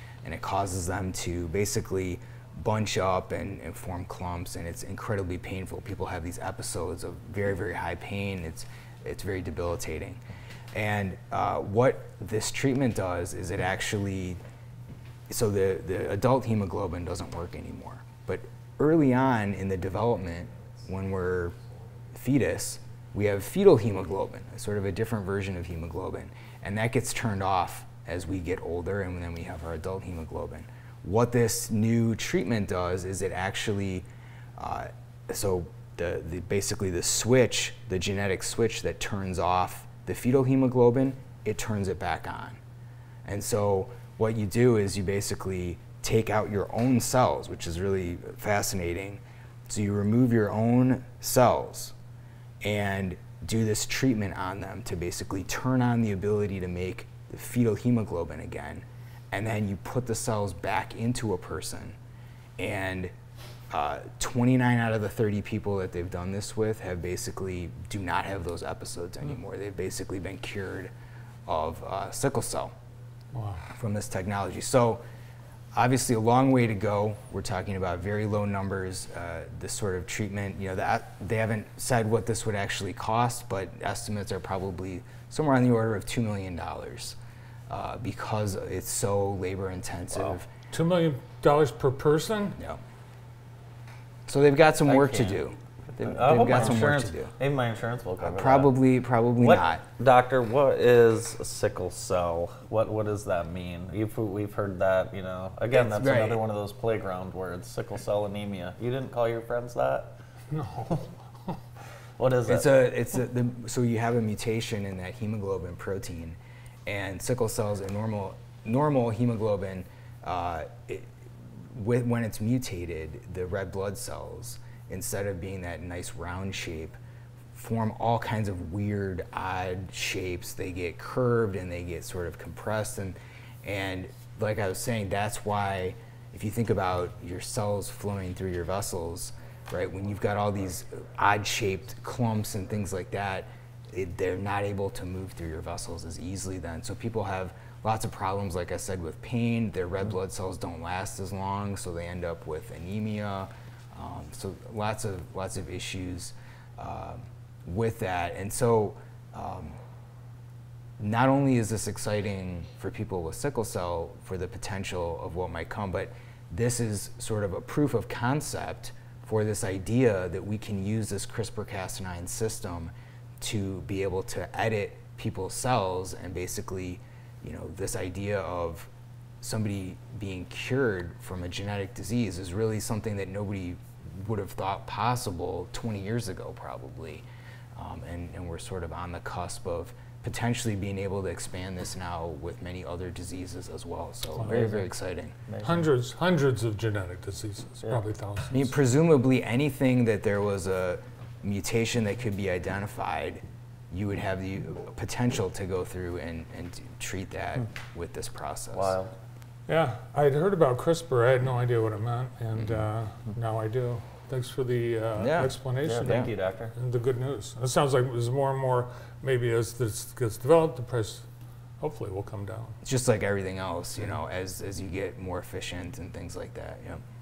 and it causes them to basically bunch up and, and form clumps, and it's incredibly painful. People have these episodes of very, very high pain. It's, it's very debilitating. And uh, what this treatment does is it actually, so the, the adult hemoglobin doesn't work anymore. But early on in the development, when we're fetus, we have fetal hemoglobin, sort of a different version of hemoglobin. And that gets turned off as we get older, and then we have our adult hemoglobin. What this new treatment does is it actually, uh, so the, the, basically the switch, the genetic switch that turns off the fetal hemoglobin, it turns it back on. And so what you do is you basically take out your own cells, which is really fascinating. So you remove your own cells and do this treatment on them to basically turn on the ability to make the fetal hemoglobin again. And then you put the cells back into a person. And uh, 29 out of the 30 people that they've done this with have basically do not have those episodes Hmm. anymore. They've basically been cured of uh, sickle cell Wow. from this technology. So obviously a long way to go. We're talking about very low numbers. Uh, this sort of treatment, you know, that they haven't said what this would actually cost, but estimates are probably somewhere on the order of two million dollars uh, because it's so labor intensive. $2 million per person? Yeah. So they've got some I work to can't. do. They've, I they've hope my got some work insurance, to do. maybe my insurance will cover that. Probably, probably What, not. doctor? What is sickle cell? What What does that mean? You've, we've heard that. You know, again, It's that's right. another one of those playground words. Sickle cell anemia. You didn't call your friends that. No. What is It's it? a, it's a, the, so you have a mutation in that hemoglobin protein, and sickle cells a normal, normal hemoglobin, uh, it, with, when it's mutated, the red blood cells, instead of being that nice round shape, form all kinds of weird, odd shapes. They get curved and they get sort of compressed, and and like I was saying, that's why if you think about your cells flowing through your vessels, right? When you've got all these odd-shaped clumps and things like that, it, they're not able to move through your vessels as easily then. So people have lots of problems, like I said, with pain. Their red blood cells don't last as long, so they end up with anemia. Um, so lots of lots of issues um, with that, and so. Um, not only is this exciting for people with sickle cell for the potential of what might come, but this is sort of a proof of concept for this idea that we can use this CRISPR Cas9 system to be able to edit people's cells and basically, you know, this idea of somebody being cured from a genetic disease is really something that nobody would have thought possible 20 years ago, probably. Um, and, and we're sort of on the cusp of potentially being able to expand this now with many other diseases as well. So very, very exciting. Amazing. Hundreds, hundreds of genetic diseases, Yeah. probably thousands. I mean, presumably anything that there was a mutation that could be identified, you would have the potential to go through and, and treat that with this process. Wild. Yeah, I had heard about CRISPR. I had no idea what it meant, and uh, Mm-hmm. now I do. Thanks for the uh, Yeah. Yeah, explanation thank Yeah. you, doctor. and the good news. It sounds like there's more and more, maybe as this gets developed, the price hopefully will come down. It's just like everything else, you know, as, as you get more efficient and things like that. Yeah.